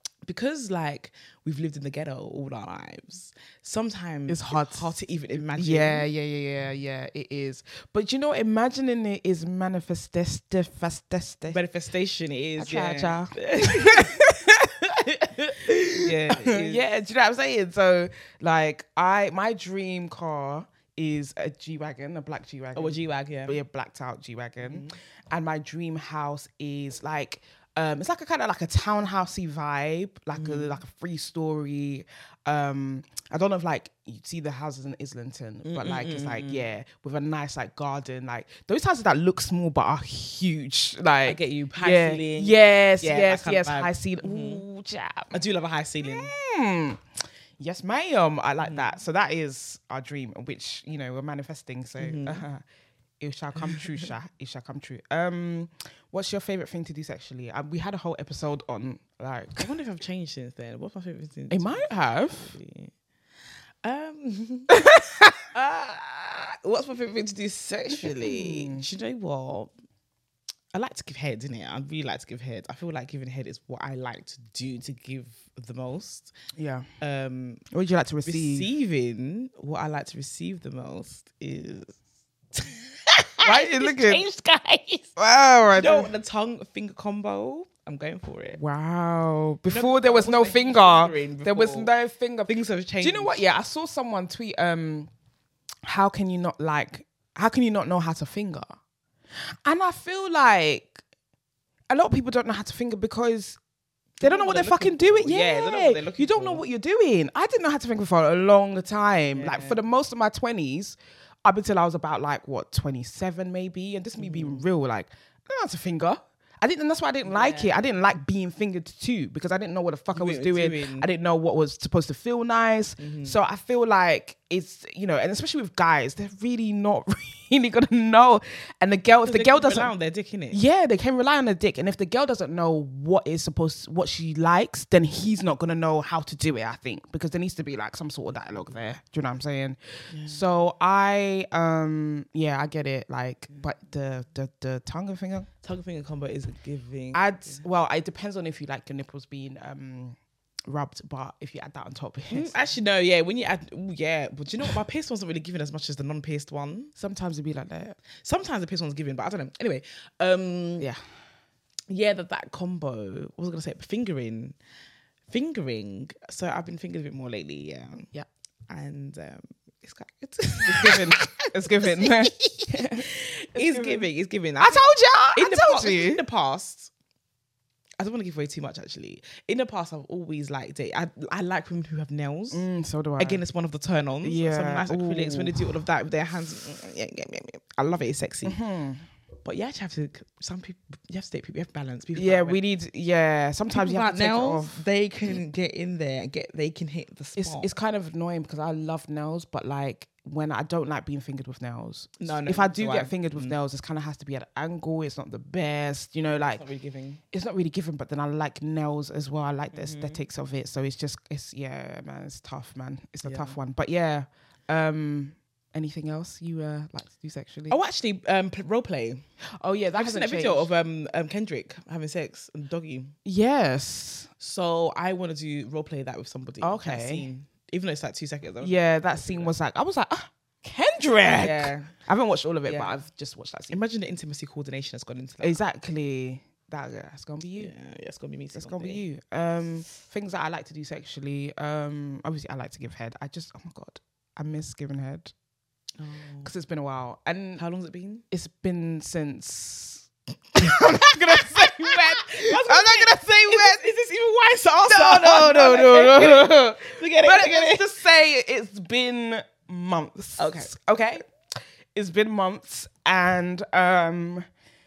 because like we've lived in the ghetto all our lives. Sometimes It's hard to- hard to even imagine. Yeah, yeah, yeah, yeah, yeah. It is. But you know, imagining it is manifested. Manifested. manifestation it is. tried, yeah. child. yeah, it is. yeah, do you know what I'm saying? So, like, I my dream car is a G wagon, a black G wagon. Or G wag, yeah. Mm-hmm. be a blacked out G wagon, and my dream house is like um, it's like a kind of like a townhousey vibe, like a Mm. like a three story. Um, I don't know if like you see the houses in Islington, Mm, but like it's like yeah, with a nice like garden, like those houses that look small but are huge. Like get you. High yeah, ceiling. yes, Yeah, that yes, kind of yes, vibe. Mm-hmm. high ceiling. Ooh, jab. I do love a high ceiling. Hmm. Mm. Yes, Mm-hmm. ma'am. I like that. So that is our dream, which you know we're manifesting. So It shall come true, Sha. It shall come true. Um, what's your favorite thing to do sexually? Um, we had a whole episode on like. I wonder if I've changed since then. What's my favorite thing? It might have. Um, uh, what's my favorite thing to do sexually? Mm. Do you know what? I like to give head, innit? I really like to give head. I feel like giving head is what I like to do to give the most. Yeah. Um, What would you like to receive? receiving what I like to receive the most is Why are you looking? changed, guys. Wow. I No, don't- the tongue finger combo. I'm going for it. Wow. Before there was was no the finger. fingering There was before. no finger. Things have changed. Do you know what? Yeah, I saw someone tweet. Um, how can you not like? How can you not know how to finger? And I feel like a lot of people don't know how to finger because they don't know what they're fucking looking doing. for. Yeah, Yeah, they don't know what they're you looking don't know for. what you're doing. I didn't know how to finger for a long time. Like for the most of my twenties, up until I was about like what twenty seven maybe, and this is me Mm. being real, like I don't know how to finger. I didn't, and that's why I didn't like it. I didn't like being fingered too because I didn't know what the fuck I was were doing. doing. I didn't know what was supposed to feel nice. Mm-hmm. So I feel like it's you know, and especially with guys, they're really not really gonna know. And the girl, if the They girl keep doesn't relying on their dick in it. yeah, they can rely on the dick, and if the girl doesn't know what is supposed, what she likes, then he's not gonna know how to do it. I think because there needs to be like some sort of dialogue there. Do you know what I'm saying? So I, um, yeah, I get it. Like, but the the the tongue and finger, Tongue finger combo is a giving. I'd well, it depends on if you like your nipples being um rubbed, but if you add that on top, it's, Mm, Actually, no, yeah. When you add, ooh, yeah, but you know what? My pierced one's not really giving as much as the non-pierced one. sometimes it'd be like that. Sometimes the pierced one's giving, but I don't know. Anyway, um, Yeah, yeah, that that combo. What was I gonna say? Fingering, fingering. So I've been fingering a bit more lately, yeah, yeah, and um, it's quite good. it's giving, it's giving. it's giving. It's giving. I told you, I in told the past, you. in the past. I don't want to give away too much. Actually, in the past, I've always liked it. I I like women who have nails. Mm, so do I. Again, it's one of the turn ons. Yeah. Some nice acrylics when they Ooh. do all of that with their hands. mm, Yeah, yeah, yeah, yeah. I love it. It's sexy. Mm-hmm. But you actually have to, some people, you have to take people, you have to balance. People Yeah, like- we need. Yeah, sometimes people you have like to take it nails, off. they can get in there and get, they can hit the spot. It's it's kind of annoying because I love nails, but like when I don't like being fingered with nails. No, no, If I neither do do get I. Mm. fingered with nails, it kind of has to be at an angle. It's not the best, you know. Like not really giving. it's not really given, but then I like nails as well. I like the Mm-hmm. aesthetics of it. So it's just it's yeah, man. It's tough, man. It's a tough one. But yeah. Um. Anything else you uh like to do sexually? Oh, actually, um, pl- role play. oh yeah, that I've seen a video of um, um Kendrick having sex and doggy. yes. So I want to do role play that with somebody. that Okay. scene. Even though it's like two seconds. I want- Yeah, that scene was like I was like ah, Kendrick. yeah. I haven't watched all of it, Yeah. but I've just watched that scene. Imagine the intimacy coordination that's gone into that. Exactly. That, that's gonna be you. yeah, yeah, it's gonna be me. That's gonna be you. Um, things that I like to do sexually. Um, obviously I like to give head. I just oh my god, I miss giving head Mm. because it's been a while, and How long's it been? it's been since. I'm not gonna say when. I'm not gonna say Is when. this, is this even wise to answer? No, no, no, no, no. no. Forget it. But forget it. let's just say it's been months. Okay. Okay. It's been months and um